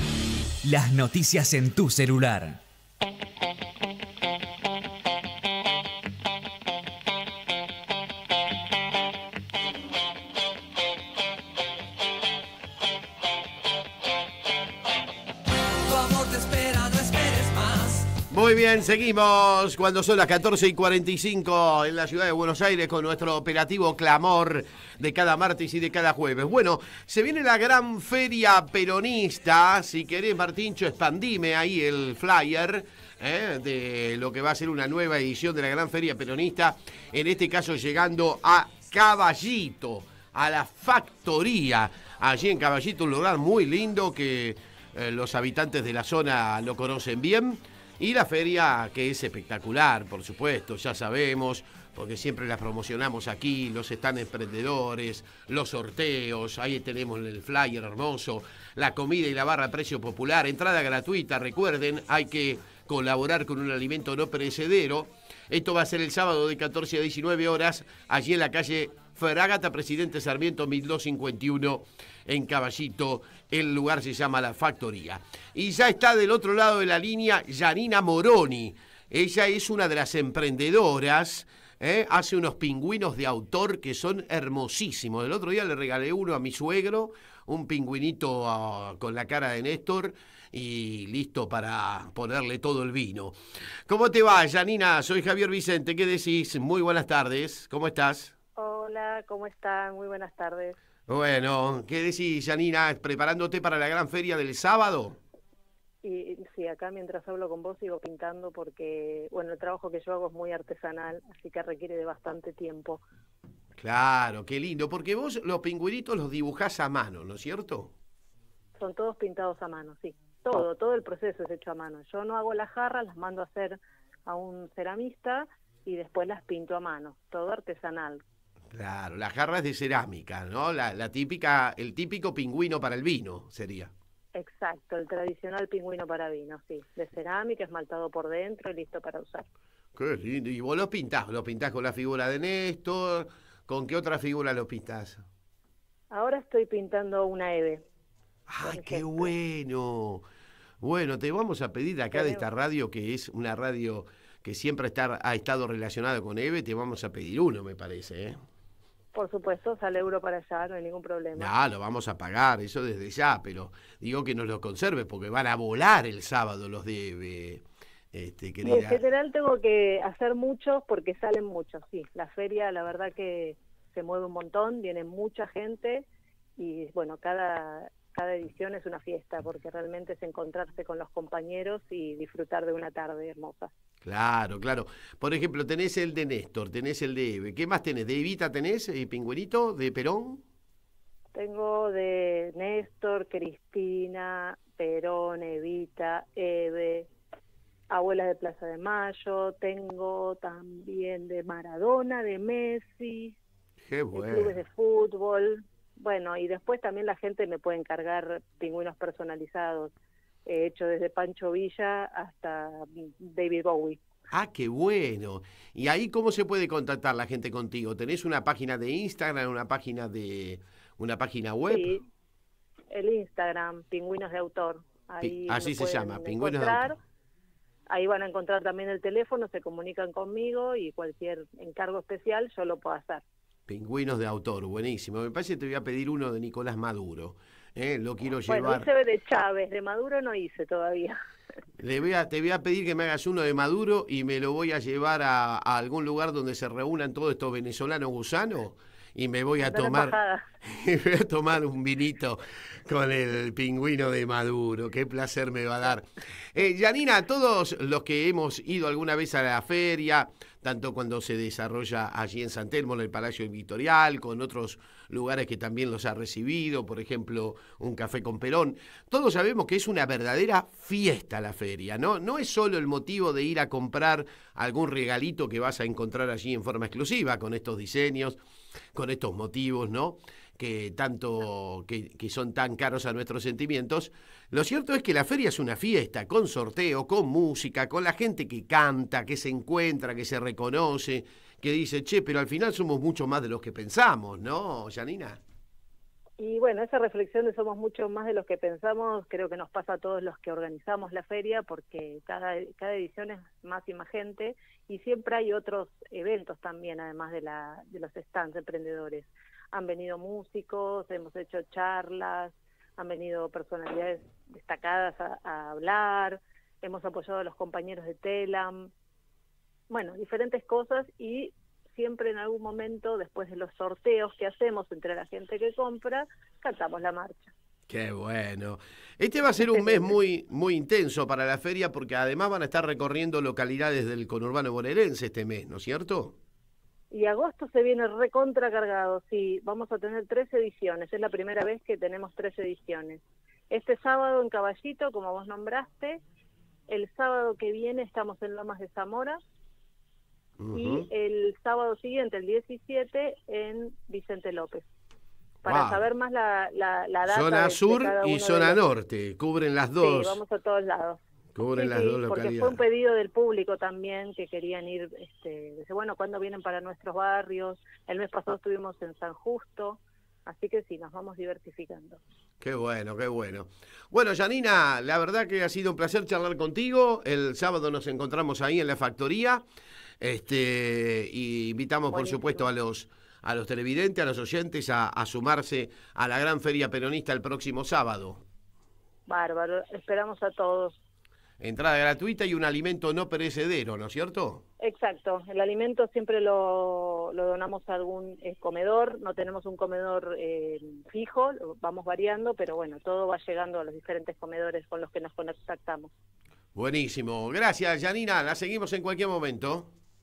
Las noticias en tu celular. Seguimos cuando son las 14 y 45 en la ciudad de Buenos Aires con nuestro operativo Clamor de cada martes y de cada jueves. Bueno, se viene la gran feria peronista. Si querés, Martincho, expandime ahí el flyer ¿eh? de lo que va a ser una nueva edición de la gran feria peronista. En este caso, llegando a Caballito, a la factoría. Allí en Caballito, un lugar muy lindo que eh, los habitantes de la zona lo conocen bien. Y la feria que es espectacular, por supuesto, ya sabemos, porque siempre la promocionamos aquí, los están emprendedores, los sorteos, ahí tenemos el flyer hermoso, la comida y la barra a precio popular, entrada gratuita, recuerden, hay que colaborar con un alimento no perecedero. Esto va a ser el sábado de 14 a 19 horas, allí en la calle Fragata Presidente Sarmiento 1251 en Caballito. El lugar se llama La Factoría. Y ya está del otro lado de la línea Yanina Moroni. Ella es una de las emprendedoras. ¿eh? Hace unos pingüinos de autor que son hermosísimos. El otro día le regalé uno a mi suegro, un pingüinito ah, con la cara de Néstor y listo para ponerle todo el vino. ¿Cómo te va, Yanina? Soy Javier Vicente. ¿Qué decís? Muy buenas tardes. ¿Cómo estás? Hola, ¿cómo están? Muy buenas tardes. Bueno, ¿qué decís, Janina? ¿Preparándote para la gran feria del sábado? Y sí, acá mientras hablo con vos sigo pintando porque, bueno, el trabajo que yo hago es muy artesanal, así que requiere de bastante tiempo. Claro, qué lindo, porque vos los pingüinitos los dibujás a mano, ¿no es cierto? Son todos pintados a mano, sí. Todo, todo el proceso es hecho a mano. Yo no hago las jarras, las mando a hacer a un ceramista y después las pinto a mano. Todo artesanal. Claro, las jarras de cerámica, ¿no? La, la típica, el típico pingüino para el vino sería. Exacto, el tradicional pingüino para vino, sí. De cerámica, esmaltado por dentro y listo para usar. Qué lindo. Y vos los pintás, los pintás con la figura de Néstor. ¿Con qué otra figura los pintás? Ahora estoy pintando una Eve. ¡Ay, qué bueno! Bueno, te vamos a pedir acá de esta radio, que es una radio que siempre está, ha estado relacionada con Eve, te vamos a pedir uno, me parece, ¿eh? Por supuesto, sale euro para allá, no hay ningún problema. No, lo vamos a pagar, eso desde ya, pero digo que nos lo conserves porque van a volar el sábado los de este, querida. en general tengo que hacer muchos porque salen muchos, sí. La feria, la verdad que se mueve un montón, viene mucha gente y bueno, cada, cada edición es una fiesta porque realmente es encontrarse con los compañeros y disfrutar de una tarde hermosa. Claro, claro. Por ejemplo, tenés el de Néstor, tenés el de Eve. ¿Qué más tenés? ¿De Evita tenés, eh, Pingüinito? ¿De Perón? Tengo de Néstor, Cristina, Perón, Evita, Eve, Abuela de Plaza de Mayo, tengo también de Maradona, de Messi, Qué de bueno. clubes de fútbol. Bueno, y después también la gente me puede encargar pingüinos personalizados, hecho desde Pancho Villa hasta David Bowie. Ah, qué bueno. ¿Y ahí cómo se puede contactar la gente contigo? ¿Tenés una página de Instagram, una página de una página web? Sí, el Instagram, Pingüinos de Autor. Ahí así se llama, Pingüinos de. Autor. Ahí van a encontrar también el teléfono, se comunican conmigo y cualquier encargo especial yo lo puedo hacer. Pingüinos de autor, buenísimo. Me parece que te voy a pedir uno de Nicolás Maduro. ¿Eh? Lo quiero Bueno, llevar. hice de Chávez, de Maduro no hice todavía. Le voy a, te voy a pedir que me hagas uno de Maduro y me lo voy a llevar a, a algún lugar donde se reúnan todos estos venezolanos gusanos y me voy a tomar y voy a tomar un vinito con el pingüino de Maduro. Qué placer me va a dar. Eh, Yanina, todos los que hemos ido alguna vez a la feria, tanto cuando se desarrolla allí en San Telmo, en el Palacio Victorial, con otros lugares que también los ha recibido, por ejemplo, un café con Perón, todos sabemos que es una verdadera fiesta la feria, ¿no? No es solo el motivo de ir a comprar algún regalito que vas a encontrar allí en forma exclusiva, con estos diseños, con estos motivos, ¿no? Que tanto que, que, son tan caros a nuestros sentimientos. Lo cierto es que la feria es una fiesta, con sorteo, con música, con la gente que canta, que se encuentra, que se reconoce, que dice, che, pero al final somos mucho más de los que pensamos, ¿no, Janina? Y bueno, esa reflexión de somos mucho más de los que pensamos, creo que nos pasa a todos los que organizamos la feria, porque cada, cada edición es más y más gente, y siempre hay otros eventos también, además de, la, de los stands emprendedores. Han venido músicos, hemos hecho charlas, han venido personalidades destacadas a, a hablar, hemos apoyado a los compañeros de Telam, bueno, diferentes cosas y siempre en algún momento, después de los sorteos que hacemos entre la gente que compra, cantamos la marcha. Qué bueno. Este va a ser un mes muy, muy intenso para la feria porque además van a estar recorriendo localidades del conurbano bonaerense este mes, ¿no es cierto? Y agosto se viene recontra cargado, sí, vamos a tener tres ediciones, es la primera vez que tenemos tres ediciones. Este sábado en Caballito, como vos nombraste, el sábado que viene estamos en Lomas de Zamora, Uh -huh. y el sábado siguiente, el 17, en Vicente López. Para wow. saber más la, la, la data. Zona sur y zona los... norte, cubren las dos. Sí, vamos a todos lados. Cubren sí, las dos porque localidades. fue un pedido del público también que querían ir, este, dice, bueno, ¿cuándo vienen para nuestros barrios? El mes pasado estuvimos en San Justo, así que sí, nos vamos diversificando. Qué bueno, qué bueno. Bueno, Janina, la verdad que ha sido un placer charlar contigo. El sábado nos encontramos ahí en la factoría. Este, y invitamos, Buenísimo. por supuesto, a los, a los televidentes, a los oyentes, a, a, sumarse a la gran feria peronista el próximo sábado. Bárbaro, esperamos a todos. Entrada gratuita y un alimento no perecedero, ¿no es cierto? Exacto, el alimento siempre lo, lo donamos a algún eh, comedor, no tenemos un comedor eh, fijo, vamos variando, pero bueno, todo va llegando a los diferentes comedores con los que nos contactamos. Buenísimo, gracias Janina, la seguimos en cualquier momento.